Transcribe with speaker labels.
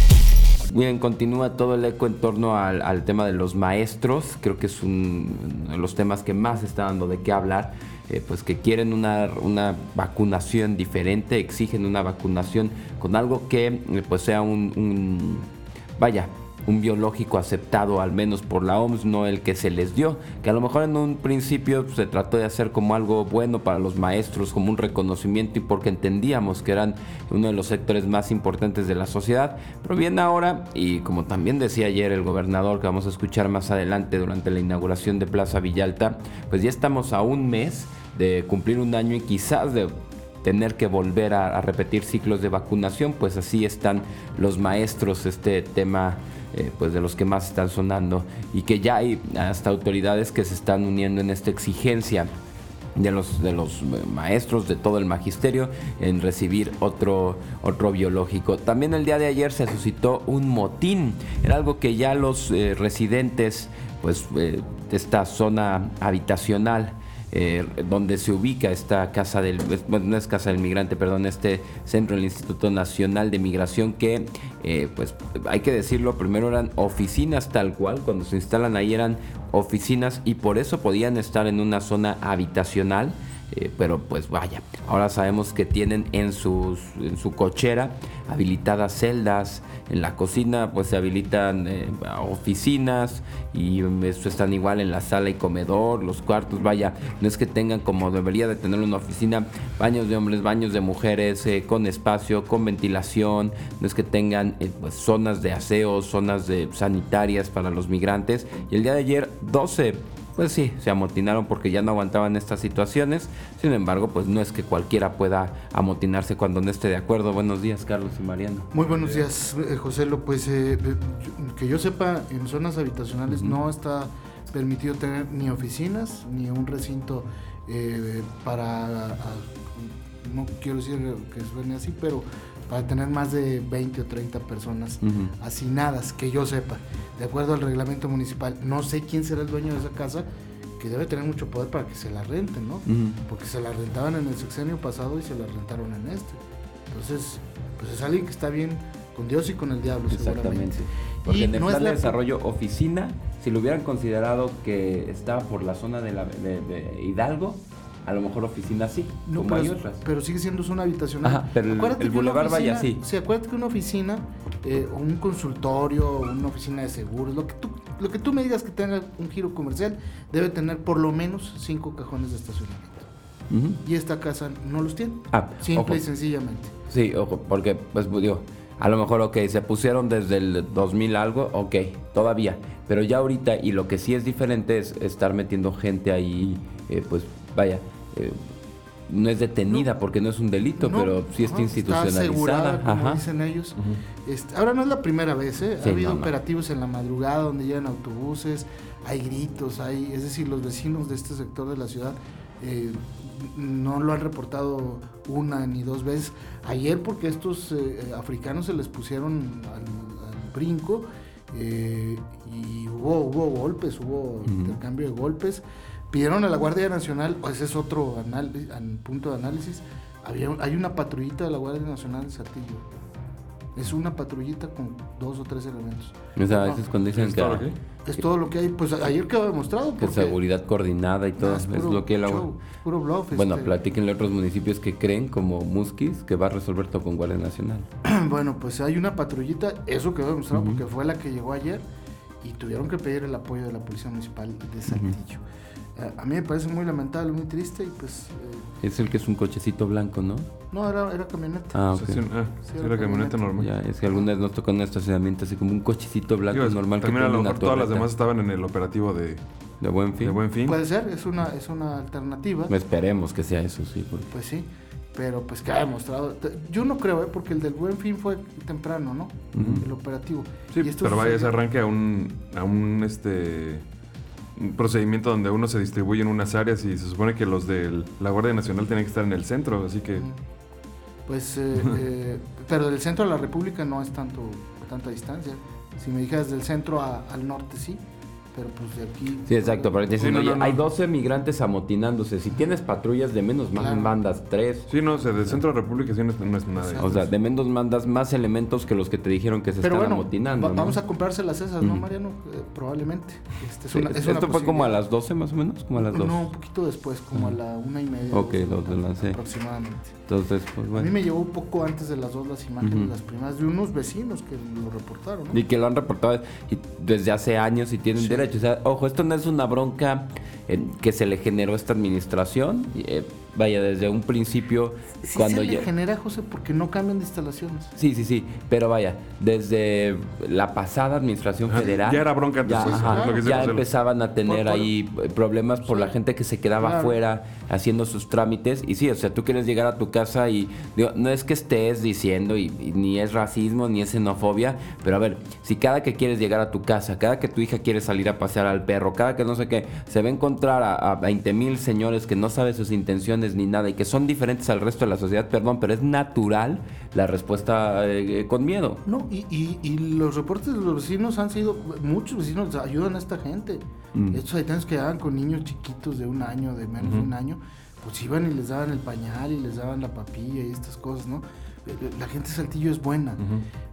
Speaker 1: Bien, continúa todo el eco en torno al, tema de los maestros. Creo que es uno de los temas que más está dando de qué hablar. Eh, pues que quieren una, vacunación diferente, exigen una vacunación con algo que eh, pues sea un vaya, un biológico aceptado al menos por la OMS, no el que se les dio, que a lo mejor en un principio se trató de hacer como algo bueno para los maestros, como un reconocimiento y porque entendíamos que eran uno de los sectores más importantes de la sociedad, pero bien ahora, y como también decía ayer el gobernador que vamos a escuchar más adelante durante la inauguración de Plaza Villalta, pues ya estamos a un mes de cumplir un año y quizás de tener que volver a, a, repetir ciclos de vacunación, pues así están los maestros, este tema eh, pues de los que más están sonando y que ya hay hasta autoridades que se están uniendo en esta exigencia de los, de los maestros de todo el magisterio en recibir otro, otro biológico. También el día de ayer se suscitó un motín, era algo que ya los eh, residentes pues, eh, de esta zona habitacional eh, donde se ubica esta casa del, bueno, no es casa del migrante, perdón, este centro del Instituto Nacional de Migración que, eh, pues hay que decirlo, primero eran oficinas tal cual, cuando se instalan ahí eran oficinas y por eso podían estar en una zona habitacional eh, pero pues vaya, ahora sabemos que tienen en, sus, en su cochera habilitadas celdas, en la cocina pues se habilitan eh, oficinas y eso están igual en la sala y comedor, los cuartos, vaya, no es que tengan como debería de tener una oficina, baños de hombres, baños de mujeres, eh, con espacio, con ventilación, no es que tengan pues, zonas de aseo, zonas de sanitarias para los migrantes. Y el día de ayer 12 pues sí, se amotinaron porque ya no aguantaban estas situaciones. Sin embargo, pues no es que cualquiera pueda amotinarse cuando no esté de acuerdo. Buenos días, Carlos y Mariano.
Speaker 2: Muy buenos días, eh, José Pues eh, que yo sepa, en zonas habitacionales no está permitido tener ni oficinas ni un recinto eh, para, no quiero decir que suene así, pero para tener más de 20 o 30 personas hacinadas, que yo sepa, de acuerdo al reglamento municipal. No sé quién será el dueño de esa casa, que debe tener mucho poder para que se la renten, ¿no? Porque se la rentaban en el sexenio pasado y se la rentaron en este. Entonces, pues es alguien que está bien con Dios y con el diablo, Exactamente.
Speaker 1: Porque en el plan de desarrollo oficina, si lo hubieran considerado que estaba por la zona de, la, de Hidalgo, a lo mejor oficina sí, no, como
Speaker 2: pero,
Speaker 1: hay otras.
Speaker 2: Pero sigue siendo una habitacional.
Speaker 1: pero el, boulevard vaya así.
Speaker 2: Sí, acuérdate que una oficina, eh, un consultorio, una oficina de seguros, lo que, tú, lo que tú me digas que tenga un giro comercial, debe tener por lo menos cinco cajones de estacionamiento. Y esta casa no los tiene. Ah, simple y sencillamente.
Speaker 1: Sí, ojo, porque, pues digo, a lo mejor, ok, se pusieron desde el 2000 algo, ok, todavía. Pero ya ahorita, y lo que sí es diferente es estar metiendo gente ahí, eh, pues vaya, eh, no es detenida porque no es un delito, pero sí está institucionalizada.
Speaker 2: como dicen ellos. Este, ahora no es la primera vez, ¿eh? ha habido operativos en la madrugada donde llegan autobuses, hay gritos, hay, es decir, los vecinos de este sector de la ciudad eh, no lo han reportado una ni dos veces. Ayer porque estos africanos se les pusieron al, brinco y hubo, hubo golpes, hubo intercambio de golpes. Pidieron a la Guardia Nacional, ese es otro punto de análisis, había, hay una patrullita de la Guardia Nacional en Saltillo. Es una patrullita con dos o tres elementos.
Speaker 1: O sea, a veces cuando dicen que...
Speaker 2: Es todo lo que hay. Pues ayer quedó demostrado.
Speaker 1: Que seguridad coordinada y todo. es, lo que la...
Speaker 2: puro bluff.
Speaker 1: Bueno, este... platíquenle a otros municipios que creen, como Musquis, que va a resolver todo con Guardia Nacional.
Speaker 2: bueno, pues hay una patrullita, eso quedó demostrado porque fue la que llegó ayer y tuvieron que pedir el apoyo de la Policía Municipal de Saltillo a mí me parece muy lamentable, muy triste y pues...
Speaker 1: Eh, es el que es un cochecito blanco, ¿no?
Speaker 2: No, era, era camioneta.
Speaker 1: Ah, ok.
Speaker 3: sí, ah, era, camioneta, normal.
Speaker 1: Ya, es que algunas nos tocó en un estacionamiento así como un cochecito blanco normal.
Speaker 3: También a lo mejor todas las demás estaban en el operativo de...
Speaker 1: De buen fin.
Speaker 3: De buen fin.
Speaker 2: Puede ser, es una, es una alternativa.
Speaker 1: Esperemos que sea eso, sí.
Speaker 2: Pues sí, pero pues que ha demostrado. Yo no creo, ¿eh? porque el del buen fin fue temprano, ¿no? El operativo.
Speaker 3: Sí, pero vaya, ese arranque a un, a un este un procedimiento donde uno se distribuye en unas áreas y se supone que los de la Guardia Nacional tienen que estar en el centro, así que...
Speaker 2: Pues, eh, eh, pero del centro a la República no es tanto tanta distancia. Si me dijeras del centro al norte, sí, pero pues de aquí...
Speaker 1: Sí, exacto, pero dicen, hay 12 migrantes amotinándose, si tienes patrullas de menos más mandas 3.
Speaker 3: Sí, no, o sea, de Centro de República sí no es, nada.
Speaker 1: O sea, de menos mandas más elementos que los que te dijeron que se están amotinando.
Speaker 2: vamos a comprarse las esas, ¿no, Mariano? Eh, probablemente.
Speaker 1: Este, esto fue como a las 12 más o menos, como a las 12.
Speaker 2: No, un poquito después, como a la una y media.
Speaker 1: Ok, dos de las
Speaker 2: Aproximadamente.
Speaker 1: Entonces, pues bueno.
Speaker 2: A mí me llevó un poco antes de las dos las imágenes, las primeras, de unos vecinos que lo reportaron, ¿no?
Speaker 1: Y que lo han reportado desde hace años y tienen derecho. Ojo, esto no es una bronca eh, que se le generó a esta administración. Eh, vaya, desde un principio...
Speaker 2: Sí cuando se le genera, José, porque no cambian de instalaciones.
Speaker 1: Sí, sí, sí, pero vaya, desde la pasada administración federal...
Speaker 3: Ya era bronca
Speaker 1: Ya, empezaban a tener ahí problemas por la gente que se quedaba afuera haciendo sus trámites. Y sí, o sea, tú quieres llegar a tu casa y no es que estés diciendo, y, ni es racismo, ni es xenofobia, pero a ver, si cada que quieres llegar a tu casa, cada que tu hija quiere salir a pasear al perro, cada que no sé qué, se va a encontrar a, a 20 mil señores que no saben sus intenciones ni nada y que son diferentes al resto de la sociedad, perdón, pero es natural la respuesta eh, con miedo.
Speaker 2: No, y, y, los reportes de los vecinos han sido, muchos vecinos ayudan a esta gente. Mm. Estos haitianos que daban con niños chiquitos de un año, de menos de un año, pues iban y les daban el pañal y les daban la papilla y estas cosas, ¿no? Eh, eh, la gente de Saltillo es buena.